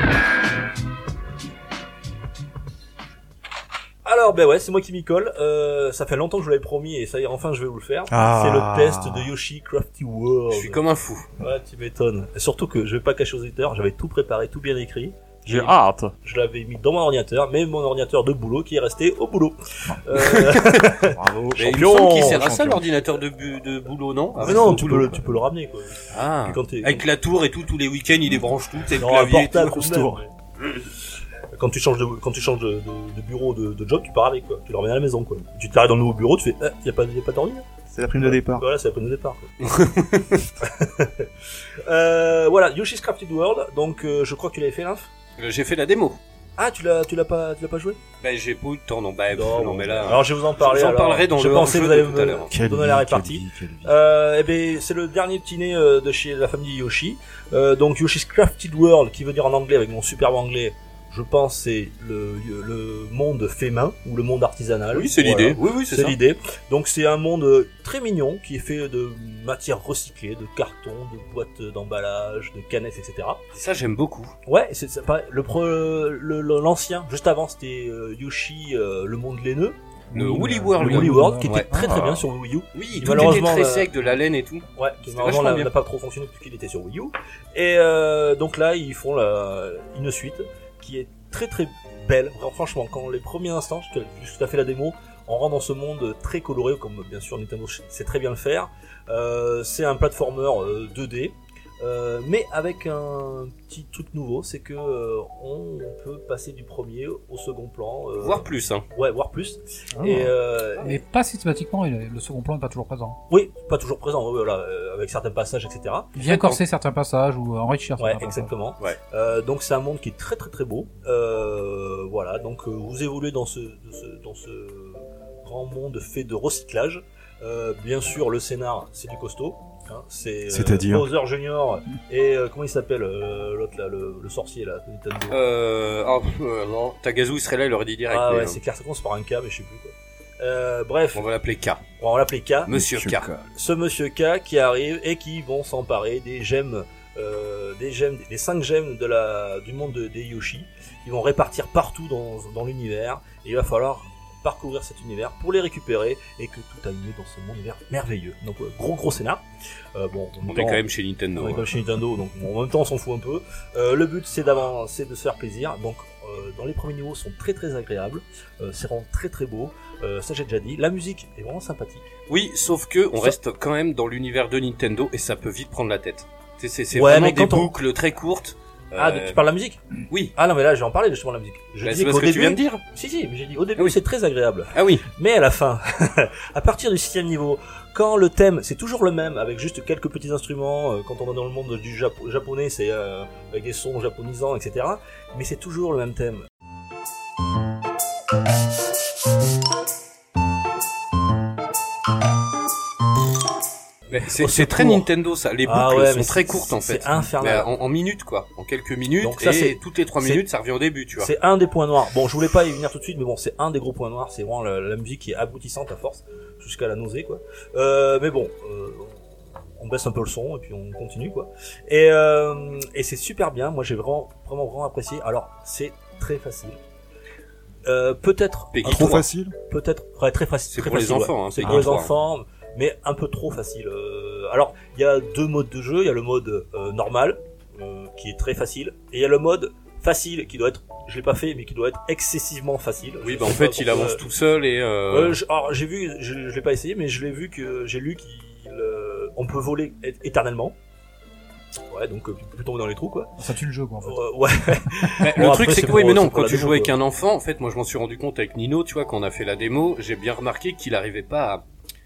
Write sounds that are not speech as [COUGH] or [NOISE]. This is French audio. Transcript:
Alors, ben ouais, c'est moi qui m'y colle. Euh, ça fait longtemps que je vous l'avais promis et ça y est, enfin je vais vous le faire. Ah. C'est le test de Yoshi Crafty World. Je suis comme un fou. Oh, Ouais, tu m'étonnes. Surtout que je vais pas cacher aux éditeurs, j'avais tout préparé, tout bien écrit. J'ai hâte. Je l'avais mis dans mon ordinateur, mais mon ordinateur de boulot qui est resté au boulot. Euh, [LAUGHS] Bravo. Mais il me Champion, Ah, semble qu'il sert à ça champion. l'ordinateur de, bu- de boulot, non mais non, tu peux, le, tu peux le ramener quoi. Ah. Quand t'es- Avec la tour et tout, tous les week-ends, il débranche tout, c'est Non, un clavier. et portable tout. tout de même, ouais. Quand tu changes de quand tu changes de, de- de bureau de, de job, tu pars avec quoi. Tu le ramènes à la maison quoi. Tu t'arrêtes dans le nouveau bureau, tu fais eh, y a pas y a pas d'ordi. là Ah. C'est la prime de départ. Voilà, c'est la peine de départ. Quoi. [LAUGHS] [LAUGHS] euh, voilà, Yoshi's Crafted World. Donc euh, je crois que tu l'avais fait l'inf. Euh, J'ai fait la démo. Ah, tu l'as tu l'as pas tu l'as pas joué Ben j'ai pas eu le temps, non. Ben, pff, non, bon. mais là. Alors je vais vous en parler. J'en alors. parlerai dans je le pensais que vous allez hors-jeu de tout à l'heure. me me donner la répartie. Euh, eh ben, c'est le dernier petit né euh, de chez la famille Yoshi. Euh, donc Yoshi's Crafted World, qui veut dire en anglais avec mon superbe anglais, je pense c'est le, le monde fait main ou le monde artisanal. Oui, c'est Voilà. l'idée. Oui, oui, c'est C'est ça. l'idée. Donc c'est un monde euh, très mignon qui est fait de matières recyclées, de cartons, de boîtes d'emballage, de canettes, etc. Ça, j'aime beaucoup. Ouais, c'est c'est pas le pre- le- le- l'ancien. Juste avant c'était euh, Yoshi, euh, le monde laineux, Ah, Le Oui, Woolly euh, World. le Woolly World, qui était Ouais. très très Ah. bien sur le Wii U. Oui, tout était Malheureusement, euh, très la- sec, de la laine et tout. Ouais, qui C'était normalement vachement n'a bien. n'a pas trop fonctionné puisqu'il était sur Wii U. Et euh, donc là, ils font la, une suite qui est très très belle. Alors, franchement, quand les premiers instants, je te- je t'ai fait la démo, on rentre dans ce monde très coloré, comme bien sûr Nintendo sait très bien le faire. Euh, c'est un platformer euh, 2D. euh, mais avec un petit truc nouveau, c'est que euh, on peut passer du premier au second plan, euh, Voire plus, hein. ouais, voire plus. Ah. Et, euh, Mais pas systématiquement, il est- le second plan n'est pas toujours présent. oui, pas toujours présent, ouais, voilà, euh, avec certains passages, etc. Il vient corser certains passages ou euh, enrichir Ouais, certains passages. exactement. Ouais. Euh, donc c'est un monde qui est très très très beau. Euh, voilà, donc euh, vous évoluez dans ce, de ce- dans ce grand monde fait de recyclage. Euh, bien sûr, le scénar, c'est du costaud. hein. c'est euh, C'est-à-dire Bowser Junior et euh, comment il s'appelle euh, l'autre là, le, le sorcier là, de Nintendo. Euh, ah, pff, euh, non. Tagazu, il serait là, il aurait dit direct. ah mais, ouais, euh, c'est clair, ça commence par un K, mais je sais plus quoi. Euh, bref, On va l'appeler K. on va l'appeler K. Monsieur K. ce monsieur K qui arrive et qui vont s'emparer des gemmes, euh, des gemmes, des cinq gemmes de la, du monde de- des Yoshi. Ils vont répartir partout dans, dans l'univers et il va falloir parcourir cet univers pour les récupérer et que tout a lieu dans ce monde mer- merveilleux. Donc euh, gros gros scénar. Euh, bon, en On même est temps- quand même chez Nintendo. on est hein. quand même chez Nintendo, donc bon, en même temps on s'en fout un peu. Euh, le but c'est d'avancer, de se faire plaisir. Donc euh, dans les premiers niveaux sont très très agréables, Euh, c'est vraiment très très beau. Euh, ça j'ai déjà dit. La musique est vraiment sympathique. Oui, sauf que on reste quand même dans l'univers de Nintendo et ça peut vite prendre la tête. C'est- C'est c'est Ouais, vraiment mais des quand on- boucles très courtes. Ah, Euh, tu parles de la musique Oui. Ah non mais là j'ai en parlé justement de la musique. Je Bah, disais c'est parce qu'au que tu viens de dire. Si si, mais j'ai dit au début Ah oui. c'est très agréable. Ah oui. Mais à la fin, [LAUGHS] à partir du sixième niveau, quand le thème c'est toujours le même avec juste quelques petits instruments, euh, quand on va dans le monde du Japo- japonais c'est euh, avec des sons japonisants etc. Mais c'est toujours le même thème. Mais Oh, C'est c'est c'est très court. Nintendo ça. Les boucles Ah ouais, sont mais très c'est- courtes en fait. Bah, c'est infernal. Mais En, en minutes quoi. En quelques minutes. Donc ça, et c'est- toutes les trois c'est- minutes ça revient au début tu vois. C'est un des points noirs. Bon, je voulais pas y venir tout de suite, mais bon, c'est un des gros points noirs. C'est vraiment la, la musique qui est aboutissante à force, jusqu'à la nausée, quoi. Euh, mais bon, euh, on baisse un peu le son et puis on continue, quoi. Et, euh, et c'est super bien. Moi, j'ai vraiment, vraiment, vraiment apprécié. Alors, c'est très facile. Euh, peut-être Peggy un Trop peu- facile peut-être ouais, très facile. C'est très pour les facile, ouais. enfants, hein, c'est Peggy pour les 3, hein. enfants, mais un peu trop facile. Euh, alors, il y a deux modes de jeu. Il y a le mode euh, normal, euh, qui est très facile, et il y a le mode facile, qui doit être, je l'ai pas fait, mais qui doit être excessivement facile. Oui Je bah en sais fait pas il pourquoi. avance tout seul et. euh, Euh, je- alors, j'ai vu, je, je l'ai pas essayé, mais je l'ai vu que j'ai lu qu'on on peut voler é- éternellement. Ouais, donc euh, tu peux tomber dans les trous, quoi. Ça tue le jeu, quoi, en fait. Euh, ouais. Mais Bon, le après, truc c'est c'est que pour- oui euh, mais c'est non pour quand la tu démo, joues avec quoi. un enfant en fait moi je m'en suis rendu compte avec Nino tu vois quand on a fait la démo j'ai bien remarqué qu'il arrivait pas à À